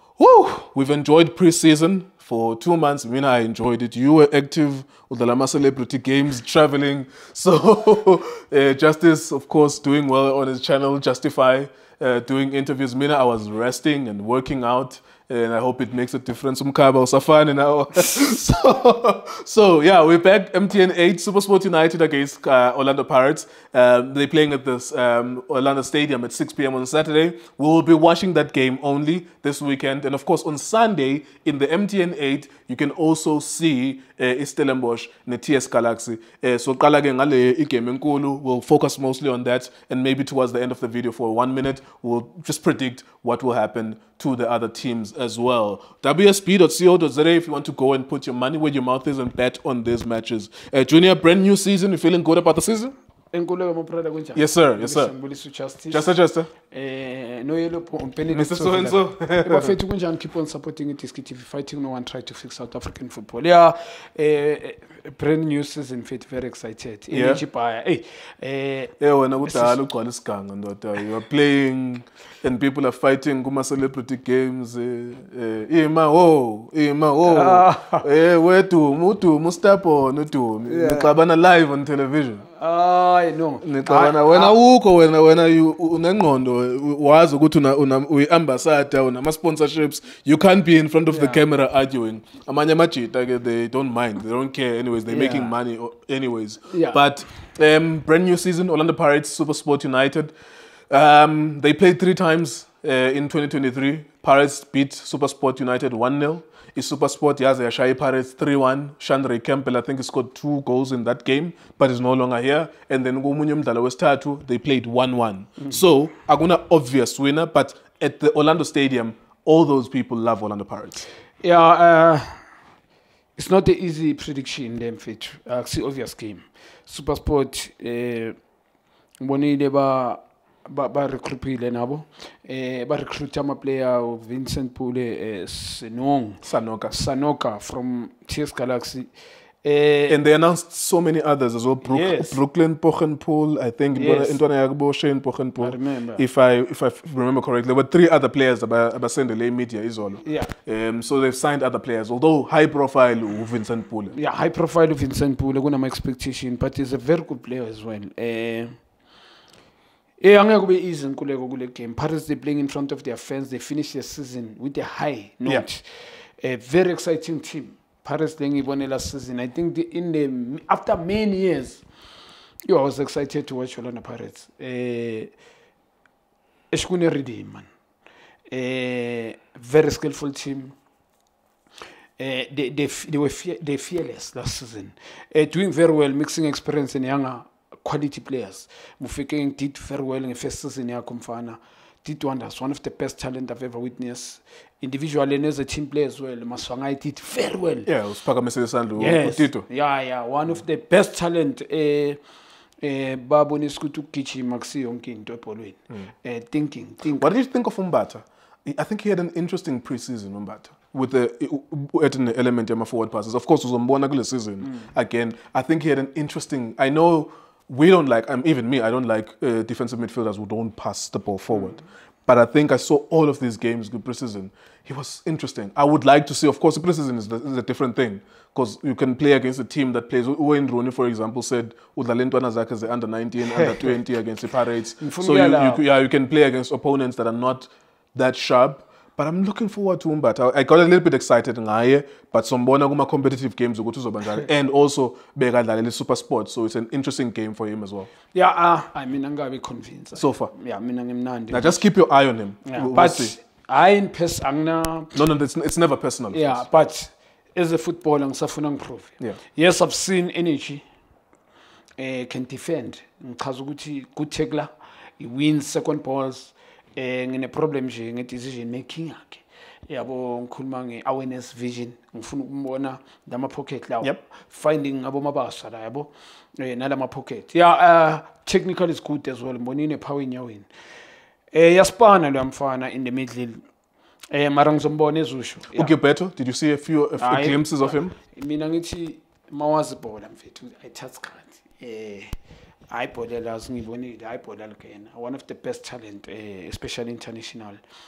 whoo, we've enjoyed preseason for two months. Mean, I enjoyed it. You were active with the Lama Celebrity Games, traveling. So, uh, Justice, of course, doing well on his channel, Justify, uh, doing interviews. Mina, I was resting and working out and I hope it makes a difference. Umkaba usafani now. so, so yeah, we're back. MTN 8 Supersport United against uh, Orlando Pirates. Um, they're playing at this um, Orlando Stadium at 6 p.m. on Saturday. We will be watching that game only this weekend, and of course on Sunday in the MTN 8 you can also see uh, iStellenbosch ne-TS Galaxy. Uh, so. We'll focus mostly on that, and maybe towards the end of the video for one minute we'll just predict what will happen to the other teams as well. WSB.co.za if you want to go and put your money where your mouth is and bet on these matches. Uh, Junior, brand new season. You feeling good about the season? enkululeko moprada kunjani Yes, sir. Yes, sir. ngibulisa ujustice Just, just. eh noyelo umpeleni Mr. So and so. bafethu kunjani keep on supporting iDiski TV fighting no one try to fix South African football yeah eh brand new season fit very excited Yeah. energy buyer hey eh Eh wena kudala ugcwala isiganga ndoda. You are playing and people are fighting kuma celebrity games. Eh, eh, ima wo, ima wo. Eh weduma, uduma ustapona uduma. Nixabana live on television. Ay no. Nixabana wena ukho wena wena you- unengqondo wazi ukuthi una una uyi-ambassador unama sponsorships you can't be in front of the camera arguing. Amanye amajita ke they don't mind. They don't care anyways. They're making money anyways. Yeah. but um brand new season Orlando Pirates Super Sport United. Um they played three times uh, in 2023 Pirates beat Super Sport United 1-0 i-Super Sport yaze yashaya i-Pirates 3-1 Shandre Campbell I think he scored two goals in that game but is no longer here. And then komunye umdlalo wesithathu they played 1-1 so akuna obvious winner but at the Orlando Stadium all those people love Orlando Pirates. Yeah uh it's not an easy prediction them fit akusi obvious game. Supersport eh ngibonile ba ba ba recruitile nabo. Eh ba recruit ama player Vincent Pule eh Senong. Sanoka. Sanoka from TS Galaxy. Eh and they announced so many others as well. Brook, Yes. Brooklyn Poggenpoel I think Yes. Shane Poggenpoel. I remember. if I if I remember correctly there were three other players aba- abasendele media izolo. Yeah. Um, so they've signed other players, although high profile Vincent Pule. yeah high profile of Vincent Pule kunama expectation but he's a very good player as well. Eh Angeke kube easy kule game. Pirates they playing in front of their fans. They finish the season with a high note. A very exciting team. Pirates they ngibone last season. I think the, in the after many years yo I was excited to watch Orlando Pirates. Eh eshkune redeem man. Eh very skillful team. Uh, they, they, they were fear, they fearless last season, uh, doing very well, mixing experience and younger quality players. Mufike did very well in the first season yakho mfana. Did wonders, one of the best talent I've ever witnessed. Individually and as a team player as well, Maswangai did very well. Yeah, usiphakamisile isandla u- Yes. uTito. Yeah, yeah, one of the best talent. Eh, eh, babonisa ukuthi ukugijima kusiyo yonke into ebholweni. Eh, thinking, think. What did you think of Umbata? I I think he had an interesting preseason, Umbata, with the at an element of forward passes. Of course, uzombona kule season again. I think he had an interesting. I know we don't like. Um, even me, I don't like uh, defensive midfielders who don't pass the ball forward. But I think I saw all of these games good preseason. He was interesting. I would like to see. Of course, the preseason is, is a different thing because you can play against a team that plays. Wayne Rooney, for example, said udlala ntwana zakhe ze under 19, under 20 against the Pirates. So you, you, yeah, you can play against opponents that are not that sharp. But I'm looking forward to Umbata. I got a little bit excited ngaye, but sombona kuma competitive games ukuthi uzoba njani and also bekadlalela super sport so it's an interesting game for him as well. Yeah, uh, I mean, I'm gonna be convinced. So far. Yeah, mina ngimnandi. Now just keep your eye on him. Yeah, We'll- but see. hayi in pers angina No, no, it's, it's never personal. yeah but as a footballer ngisafuna ngiprove Yeah. yes i've seen energy eh can defend ngichaza ukuthi kuthekla i wins second balls eh ngine problem nje nge decision making yakhe. Yabo ngikhuluma nge awareness vision. Ngifuna ukumbona lama pocket lawo. Yep. finding abo mabasa la yabo? Eh nalama pocket yeah uh, technical is good as well. Mbonile power enyaweni. Eh yaspana lo mfana in the middle. Eh mara ngizombona ezusho. Yeah. Ugibeto, did you see a few a few Hayi, glimpses of him? mina ngithi mawazi ibhola mfethu ayithatha isikhathi eh hayi ibhola lazi ngibonile hayi ibhola ligena one of the best talent eh especially international.